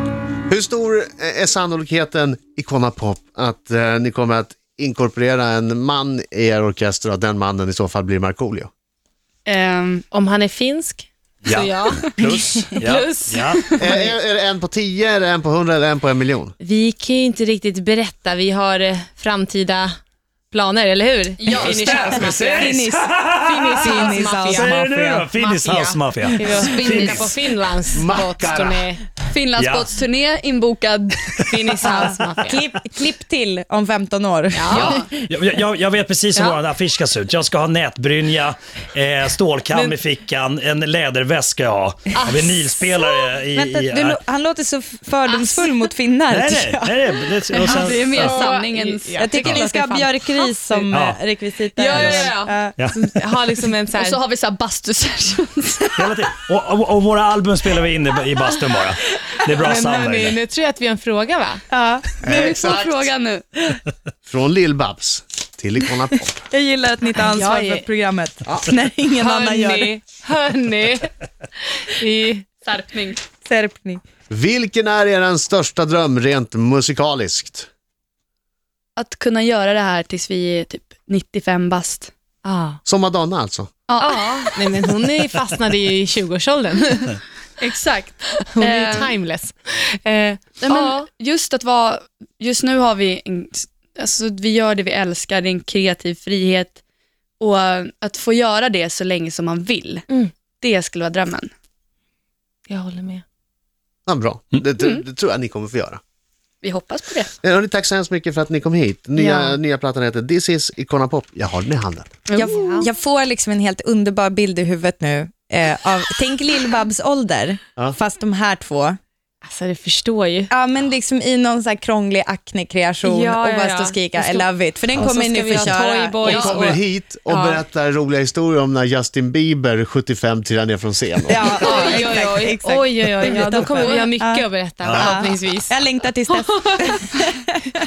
Hur stor eh, är sannolikheten i Konapop att eh, ni kommer att inkorporera en man i er orkester och att den mannen i så fall blir Markoolio? Ehm, Om han är finsk, Ja. så ja. Plus. Ja. Plus. Ja. Är, är, är det en på tio, är det en på hundra eller en på en miljon? Vi kan ju inte riktigt berätta, vi har eh, framtida planer, eller hur? Ja, In i just det. könsmaffia. Precis. Finnish Vad house. Maffia. säger du då? Finnish Maffia. House Mafia. Vi har tittat på Finlands Makkara. båtturné, Finlandsbåtsturné inbokad. Finnish House alltså. Mafia. Klipp, klipp till om 15 år. Ja. Jag, jag, jag vet precis hur Ja. vår affisch ska se ut. Jag ska ha nätbrynja, eh, stålkam i fickan, en läderväst ska jag ha. Jag vill nilspelare i... Vänta, i du, lo- han låter så fördomsfull mot finnar. nej, tycker nej, jag. nej, nej. Det, och sen, Det är mer sanning än... Jag tycker ni ska ha björkris som Ja. eh, rekvisita. Ja, ja, ja. Eh, ja, Har liksom en så Och så här, har vi så här bastu-sessions. hela tiden. och, och, och våra album spelar vi in i, i bastun bara. Det är bra men hörni, sound. nu tror jag att vi har en fråga va? ja. Vi får frågan nu. Från Lill-Babs till Icona Pop. Jag gillar att ni tar ansvar Jag är- för programmet när ingen annan gör det. Hörni, hörni. Vi- Skärpning. Serpning. Vilken är er största dröm rent musikaliskt? Att kunna göra det här tills vi är typ 95 bast. Ah. Som Madonna alltså. Ja, nej men hon är fastnade ju i 20-årsåldern. Exakt. Hon är ju Eh. timeless. Eh, Nej, men just att vara, just nu har vi, en, alltså vi gör det vi älskar, det är en kreativ frihet och eh, att få göra det så länge som man vill, Mm. det skulle vara drömmen. jag håller med. Ja, bra, det, det, det tror jag ni kommer få göra. Vi hoppas på det. Eh, Hörni, tack så hemskt mycket för att ni kom hit. Nya, Ja. nya plattan heter This is Icona Pop. Jag har den i handen. Jag, jag får liksom en helt underbar bild i huvudet nu. Eh, av, tänk Lill-Babs ålder, Ja. fast de här två. Alltså du förstår ju. Ja, men liksom i någon så här krånglig akne-kreation Ja, och ja, bara ja. stå och skrika Och I så- love it, för den och så kommer ni ska vi få ha köra. Toyboy. Och Ja, kommer och- hit och ja. berättar roliga historier om när Justin Bieber, 75, trillade ner från scen. Ja, Oj, oj, exakt, oj. exakt. oj, oj, oj. Ja, då kommer vi ha mycket Ja. att berätta Ja. förhoppningsvis. Jag längtar tills dess.